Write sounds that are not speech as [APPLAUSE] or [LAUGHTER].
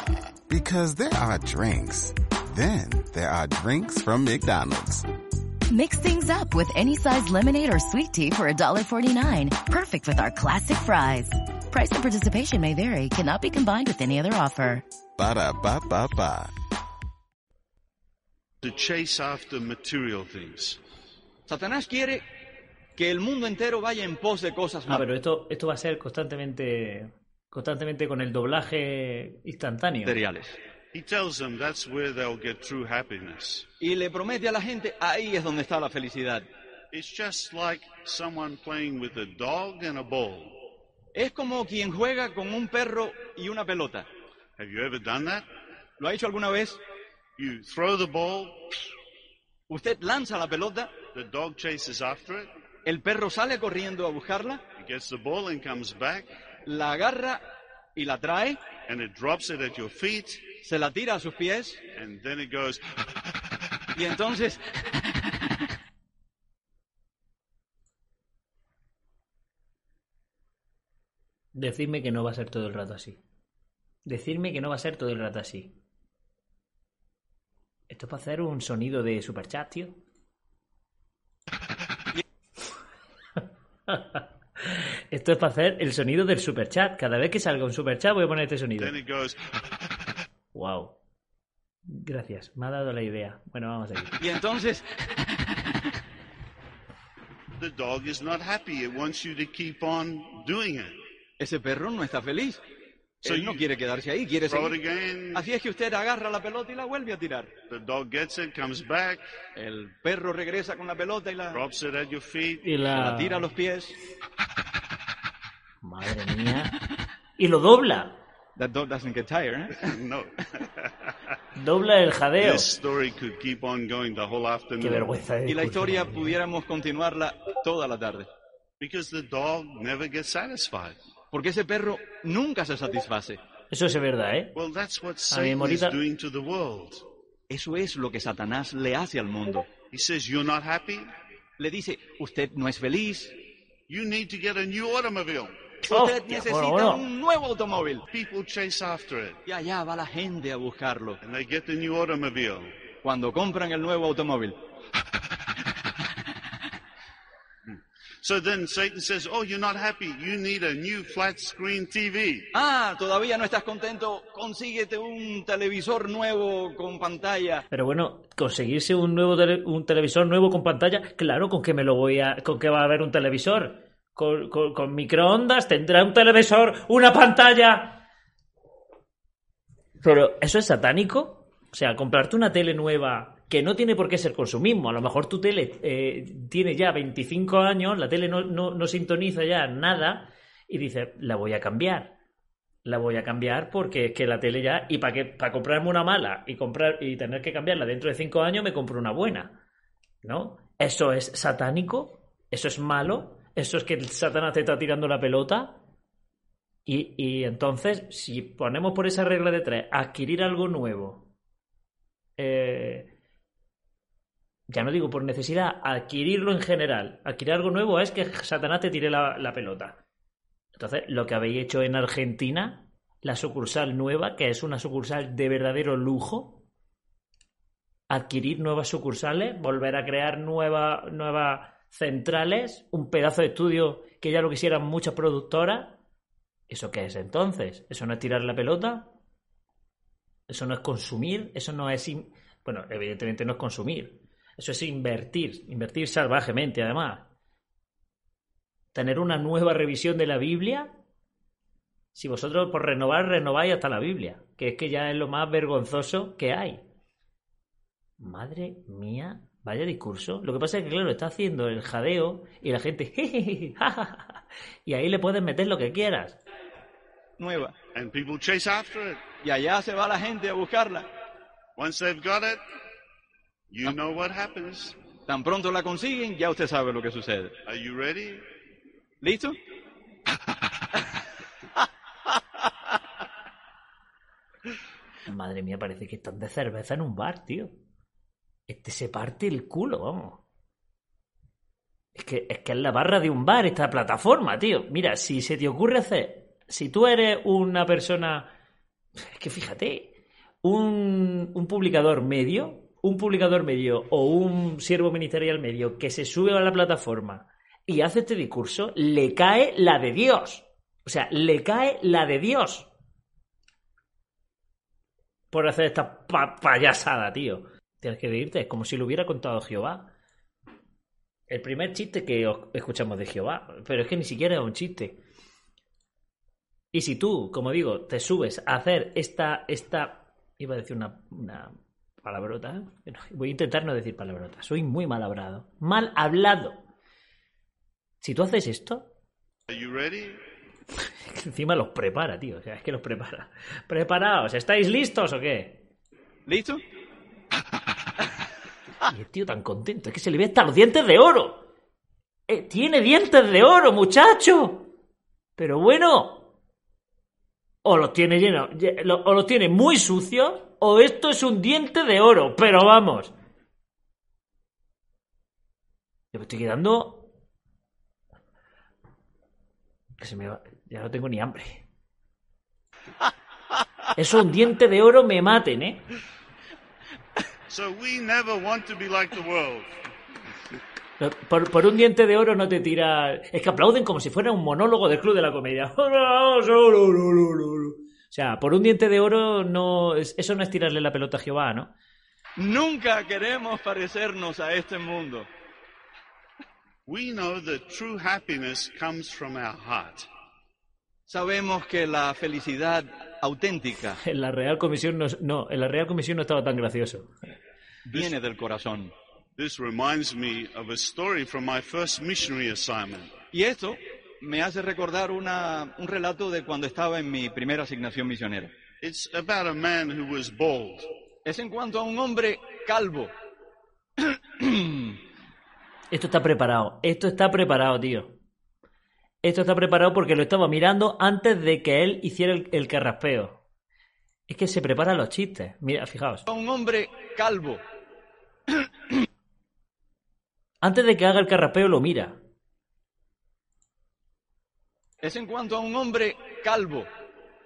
Because there are drinks. Then there are drinks from McDonald's. Mix things up with any size lemonade or sweet tea for $1.49. Perfect with our classic fries. Price and participation may vary, cannot be combined with any other offer. Ba-da-ba-ba-ba. to chase after material things. Satanás quiere que el mundo entero vaya en pos de cosas Ah, pero esto, esto va a ser constantemente, constantemente con el doblaje instantáneo. materiales. He tells them that's where they'll get true happiness. Y le promete a la gente, ahí es donde está la felicidad. It's just like someone playing with a dog and a ball. Es como quien juega con un perro y una pelota. Have you ever done that? ¿Lo ha hecho alguna vez? You throw the ball, Usted lanza la pelota, the dog chases after it, el perro sale corriendo a buscarla, it gets the ball and comes back, la agarra y la trae, and it drops it at your feet, se la tira a sus pies and then it goes, [SIGHS] y entonces Decidme que no va a ser todo el rato así. Decidme que no va a ser todo el rato así. Esto es para hacer un sonido de superchat, tío. [LAUGHS] Esto es para hacer el sonido del superchat. Cada vez que salga un superchat voy a poner este sonido. then it goes, [SIGHS] Wow. Gracias, me ha dado la idea. Bueno, vamos aquí. y entonces the dog is not happy. It wants you to keep on doing it. ese perro no está feliz. So Él no you- quiere quedarse ahí, quiere Throw it seguir. again, Así es que usted agarra la pelota y la vuelve a tirar. the dog gets it, comes back, El perro regresa con la pelota y la, drops it at your feet, [LAUGHS] Y la... la tira a los pies. Madre mía. Y lo dobla. That dog doesn't get tired. ¿eh? No. Dobla el jadeo. This story could keep on going the whole afternoon. Qué vergüenza. de Y la discurso, historia madre mía. pudiéramos continuarla toda la tarde. Because the dog never gets satisfied. Porque ese perro nunca se satisface. Eso es verdad, ¿eh? Well, that's what A mi Satan is morita- doing to the world. Eso es lo que Satanás le hace al mundo. He says, You're not happy? Le dice, usted no es feliz, You need to get a new automobile. Hostia, usted necesita bueno, bueno. un nuevo automóvil. People chase after it, Y allá va la gente a buscarlo. and they get the new automobile. Cuando compran el nuevo automóvil. So then Satan says, Oh, you're not happy. You need a new flat screen TV. Ah, todavía no estás contento, consíguete un televisor nuevo con pantalla. Pero bueno, conseguirse un nuevo tele- un televisor nuevo con pantalla, claro, con que me lo voy a con que va a haber un televisor. Con, con- con microondas tendrá un televisor, una pantalla. Pero eso es satánico. O sea, comprarte una tele nueva que no tiene por qué ser consumismo. A lo mejor tu tele eh, tiene ya 25 años, la tele no, no, no sintoniza ya nada y dices, la voy a cambiar la voy a cambiar porque es que la tele ya y para que para comprarme una mala y comprar y tener que cambiarla dentro de cinco años me compro una buena no eso es satánico eso es malo eso es que el satanás te está tirando la pelota y, y entonces si ponemos por esa regla de tres adquirir algo nuevo eh, ya no digo por necesidad adquirirlo en general adquirir algo nuevo es que satanás te tire la- la pelota entonces, lo que habéis hecho en Argentina, la sucursal nueva, que es una sucursal de verdadero lujo, adquirir nuevas sucursales, volver a crear nueva- nuevas centrales, un pedazo de estudio que ya lo quisieran muchas productoras. ¿Eso qué es entonces? ¿Eso no es tirar la pelota? ¿Eso no es consumir? ¿Eso no es... in- Bueno, evidentemente no es consumir. Eso es invertir, invertir salvajemente además tener una nueva revisión de la Biblia. Si vosotros por renovar, renováis hasta la Biblia, que es que ya es lo más vergonzoso que hay. Madre mía, vaya discurso. Lo que pasa es que, claro, está haciendo el jadeo y la gente... [LAUGHS] jejeje, jajaja, y ahí le puedes meter lo que quieras. Nueva. And people chase after it. Y allá se va la gente a buscarla. Once they've got it, you know what happens. Tan pronto la consiguen, ya usted sabe lo que sucede. Are you ready? ¿Listo? Madre mía, parece que están de cerveza en un bar, tío. Este se parte el culo, vamos. Es que, es que es la barra de un bar esta plataforma, tío. Mira, si se te ocurre hacer, si tú eres una persona, es que fíjate, un, un publicador medio, un publicador medio o un siervo ministerial medio que se sube a la plataforma y hace este discurso, le cae la de Dios. O sea, le cae la de Dios. Por hacer esta pa- payasada, tío. Tienes que reírte, es como si lo hubiera contado Jehová. El primer chiste que os- escuchamos de Jehová, pero es que ni siquiera es un chiste. Y si tú, como digo, te subes a hacer esta, esta, iba a decir una, una palabrota, Bueno, voy a intentar no decir palabrota, soy muy mal hablado, mal hablado. Si tú haces esto, [LAUGHS] Are you ready? que encima los prepara, tío, o sea, es que los prepara. Preparaos, ¿estáis listos o qué? ¿Listo? Y [LAUGHS] el tío tan contento, es que se le ve hasta los dientes de oro. Eh, tiene dientes de oro, muchacho. Pero bueno, o los tiene llenos, lle- lo- o los tiene muy sucios, o esto es un diente de oro. Pero vamos. Yo me estoy quedando. Que se me va- Ya no tengo ni hambre. Eso, un diente de oro me maten, ¿eh? So we never want to be like the world. No, Por, por un diente de oro no te tira. Es que aplauden como si fuera un monólogo del Club de la Comedia. [LAUGHS] O sea, por un diente de oro no. es- Eso no es tirarle la pelota a Jehová, ¿no? Nunca queremos parecernos a este mundo. We know that true happiness comes from our heart. Sabemos que la felicidad auténtica En la Real Comisión no, no, en la Real Comisión no estaba tan gracioso. viene del corazón. This reminds me of a story from my first missionary assignment. Y esto me hace recordar una- un relato de cuando estaba en mi primera asignación misionera. It's about a man who was bald. Es en cuanto a un hombre calvo. Esto está preparado. Esto está preparado, tío. Esto está preparado porque lo estaba mirando antes de que él hiciera el, el carraspeo. Es que se preparan los chistes. Mira, fijaos. A un hombre calvo. Antes de que haga el carraspeo lo mira. Es en cuanto a un hombre calvo.